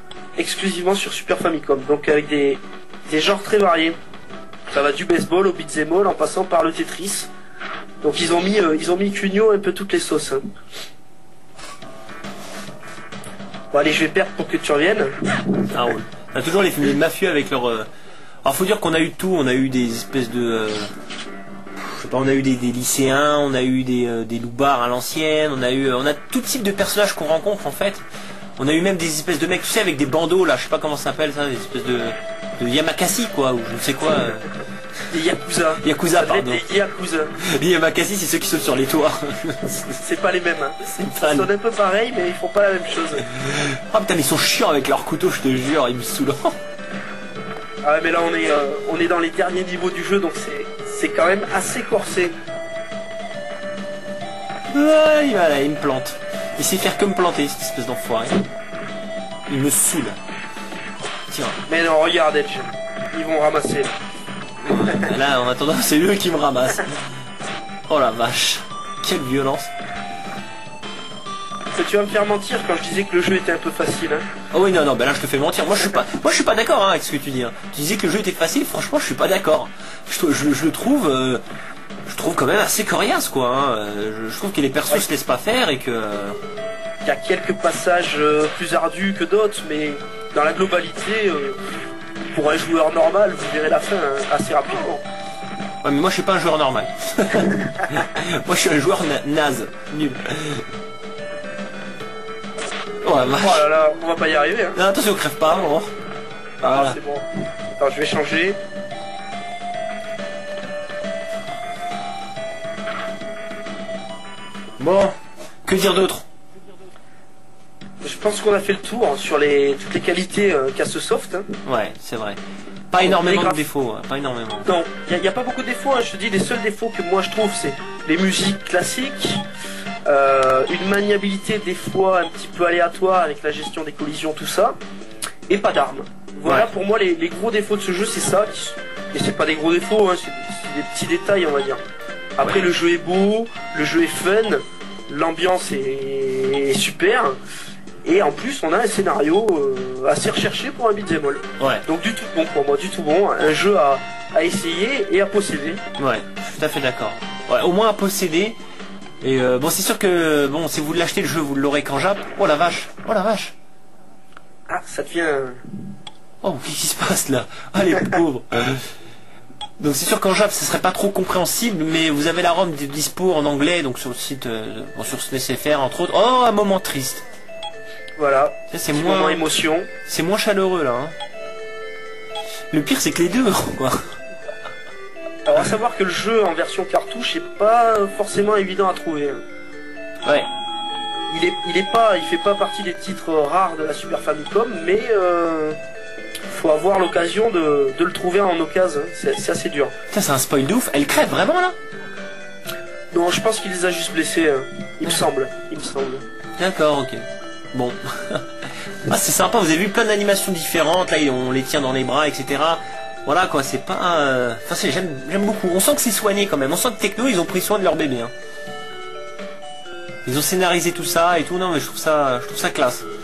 exclusivement sur Super Famicom. Donc avec des, genres très variés. Ça va du baseball au beat'em all en passant par le Tetris. Donc ils ont mis, euh, ils Kunio un peu toutes les sauces. hein. Bon allez, je vais perdre pour que tu reviennes. Ah ouais. On a toujours les mafieux avec leur. euh, Alors faut dire qu'on a eu tout, on a eu des espèces de. euh, pas, on a eu des, des lycéens, on a eu des, euh, des loupards à l'ancienne, on a eu. euh, On a tout type de personnages qu'on rencontre en fait. On a eu même des espèces de mecs, tu sais, avec des bandeaux là, je sais pas comment ça s'appelle ça, des espèces de. de Yamakasi quoi, ou je ne sais quoi. euh, Des Yakuza. Yakuza, pardon. Des Yakuza. Les Yamakasi, c'est ceux qui sautent sur les toits. C'est pas les mêmes. Hein. pas Ils sont un peu pareils, mais ils font pas la même chose. Ah putain, mais ils sont chiants avec leurs couteaux, je te jure, ils me saoulent. Ah ouais, mais là on est, euh, on est dans les derniers niveaux du jeu, donc c'est, c'est quand même assez corsé. Ah, il va là, il me plante. Il sait faire que me planter, cette espèce d'enfoiré. Il me saoule. Tiens, Mais non, regarde Edge, ils vont ramasser. là en attendant, c'est eux qui me ramassent. Oh la vache. Quelle violence. Tu vas me faire mentir quand je disais que le jeu était un peu facile. Hein. Oh oui, non, non, ben là je te fais mentir. Moi je suis pas, moi je suis pas d'accord hein, avec ce que tu dis. hein. Tu disais que le jeu était facile, franchement je suis pas d'accord. Je, trou- je- je le trouve, euh, je trouve quand même assez coriace quoi. hein. Euh, Je, je trouve que les persos se laissent pas faire et que. euh, Il y a quelques passages plus ardus que d'autres, mais dans la globalité, euh, pour un joueur normal, vous verrez la fin hein, assez rapidement. Ouais, mais moi je suis pas un joueur normal. moi je suis un joueur na- naze, nul. Oh. Oh là là, on va pas y arriver. Hein. Non, attention, crève pas, bon. Ah, Voilà. c'est bon. Attends, je vais changer. Bon, que dire d'autre? Je pense qu'on a fait le tour hein, sur les, toutes les qualités euh, qu'a ce soft. hein. Ouais, c'est vrai. Pas énormément de défauts, hein, pas énormément. Non, il n'y a, pas beaucoup de défauts. Je te dis, les seuls défauts que moi je trouve, c'est les musiques classiques, euh, une maniabilité des fois un petit peu aléatoire avec la gestion des collisions, tout ça, et pas d'armes. Voilà Ouais. pour moi les, les gros défauts de ce jeu, c'est ça. Et c'est pas des gros défauts, hein, c'est des petits détails, on va dire. Après, Ouais. le jeu est beau, le jeu est fun, l'ambiance est, est super. Et en plus, on a un scénario euh, assez recherché pour un beat'em all. Ouais, Donc du tout bon pour moi, du tout bon. Un jeu à, à essayer et à posséder. ouais, je suis tout à fait d'accord. Ouais, au moins à posséder. Et euh, bon, c'est sûr que bon, si vous l'achetez le jeu, vous l'aurez qu'en Jap. Oh la vache, oh la vache. Ah, ça devient... Oh, qu'est-ce qui se passe là? Ah les pauvres. Donc c'est sûr qu'en Jap, ce serait pas trop compréhensible, mais vous avez la ROM dispo en anglais, donc sur le site, euh, bon, sur SNESFR entre autres. Oh, un moment triste. Voilà, C'est moins, émotion. c'est moins chaleureux là. hein. Le pire, c'est que les deux, quoi. Alors à savoir que le jeu en version cartouche est pas forcément évident à trouver. Ouais. Il est, il est pas, il fait pas partie des titres rares de la Super Famicom, mais euh, faut avoir l'occasion de, de le trouver en occasion. C'est assez dur. Putain, c'est un spoil de ouf. Elle crève vraiment là? Non, je pense qu'il les a juste blessés. hein. Il me semble. Il me semble. D'accord, ok. Bon. ah, c'est sympa, vous avez vu plein d'animations différentes, là on les tient dans les bras, etc. Voilà quoi, c'est pas... euh, Enfin, j'aime beaucoup. On sent que c'est soigné quand même. On sent que Techno, ils ont pris soin de leur bébé. hein. Ils ont scénarisé tout ça et tout. Non, mais je trouve ça, je trouve ça classe.